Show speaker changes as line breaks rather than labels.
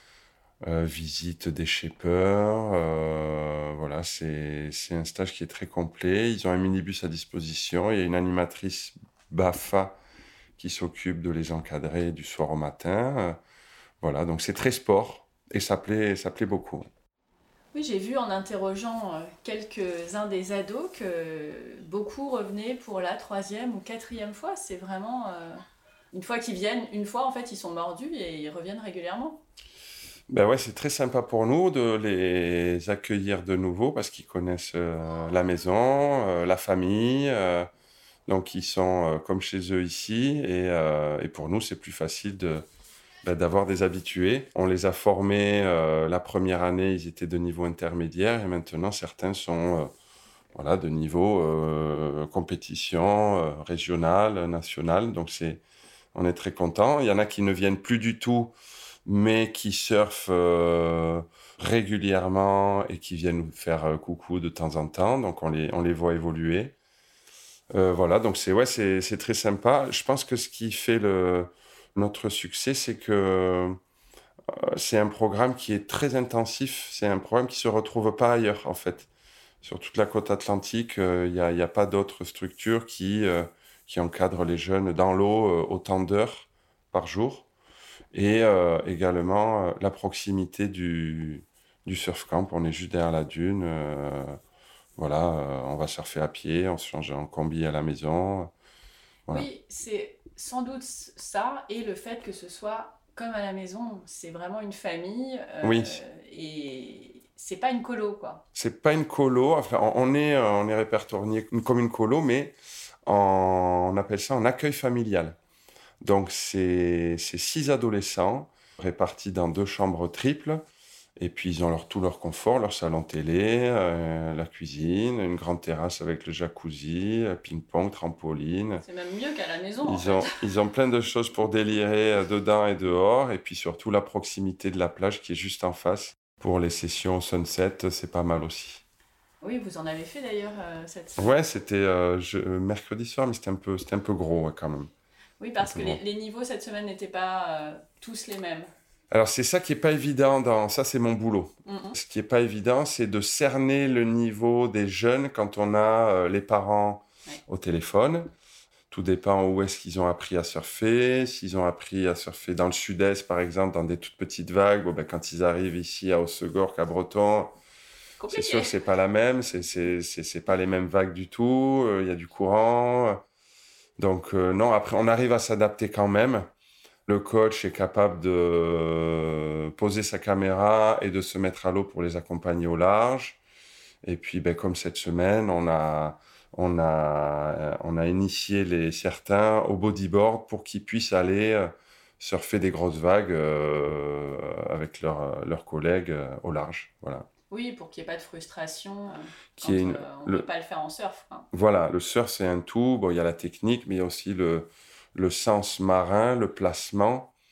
euh, visite des shapers. Euh, voilà, c'est un stage qui est très complet. Ils ont un minibus à disposition. Il y a une animatrice BAFA qui s'occupe de les encadrer du soir au matin. voilà, donc c'est très sport et ça plaît, ça plaît beaucoup.
Oui, j'ai vu en interrogeant euh, quelques-uns des ados que beaucoup revenaient pour la troisième ou quatrième fois. C'est vraiment une fois qu'ils viennent, une fois en fait, ils sont mordus et ils reviennent régulièrement.
Ben ouais, c'est très sympa pour nous de les accueillir de nouveau parce qu'ils connaissent euh, la maison, euh, la famille. Euh, donc ils sont comme chez eux ici et, et pour nous c'est plus facile de ben, d'avoir des habitués. On les a formés la première année, ils étaient de niveau intermédiaire et maintenant certains sont voilà de niveau compétition régionale, nationale. Donc c'est on est très content. Il y en a qui ne viennent plus du tout, mais qui surfent euh, régulièrement et qui viennent nous faire euh, coucou de temps en temps. Donc on les, on les voit évoluer. Euh, voilà, donc c'est ouais, c'est, très sympa. Je pense que ce qui fait le, notre succès, c'est que c'est un programme qui est très intensif. C'est un programme qui se retrouve pas ailleurs, en fait. Sur toute la côte atlantique, il n'y a, a, pas d'autres structures qui qui encadre les jeunes dans l'eau euh, autant d'heures par jour. Et euh, également euh, la proximité du, du surf camp. On est juste derrière la dune. Voilà, on va surfer à pied, on se change en combi à la maison.
Oui, c'est sans doute ça et le fait que ce soit comme à la maison, c'est vraiment une famille. oui. Et c'est pas une colo, quoi.
C'est pas une colo. Enfin, on est, on est répertorié comme une colo, mais on appelle ça un accueil familial. Donc, c'est six adolescents répartis dans deux chambres triples. Et puis, ils ont leur, tout leur confort, leur salon télé, euh, la cuisine, une grande terrasse avec le jacuzzi, euh, ping-pong, trampoline.
C'est même mieux qu'à la maison.
Ils, ont, ils ont plein de choses pour délirer euh, dedans et dehors. Et puis surtout, la proximité de la plage qui est juste en face. Pour les sessions sunset, c'est pas mal aussi.
Oui, vous en avez fait d'ailleurs euh, cette
semaine. Ouais, c'était euh, mercredi soir, mais c'était un peu, un peu gros quand même.
Oui, parce que les, niveaux cette semaine n'étaient pas tous les mêmes.
Alors c'est ça qui est pas évident dans ça, c'est mon boulot. Mm-hmm. Ce qui est pas évident, c'est de cerner le niveau des jeunes quand on a les parents au téléphone. Tout dépend où est-ce qu'ils ont appris à surfer. S'ils ont appris à surfer dans le sud-est, par exemple, dans des toutes petites vagues, bon, ben, quand ils arrivent ici à Haussegor, à Breton, c'est sûr que c'est pas la même, c'est c'est pas les mêmes vagues du tout. Il y a du courant, donc non. Après, on arrive à s'adapter quand même. Le coach est capable de poser sa caméra et de se mettre à l'eau pour les accompagner au large. Et puis, ben, comme cette semaine, on a, on a, on a initié les certains au bodyboard pour qu'ils puissent aller euh, surfer des grosses vagues euh, avec leurs collègues euh, au large. Voilà.
Oui, pour qu'il n'y ait pas de frustration. On ne peut pas le faire en surf.
Voilà, le surf, c'est un tout. Bon, il y a la technique, mais il y a aussi le, le sens marin, le placement.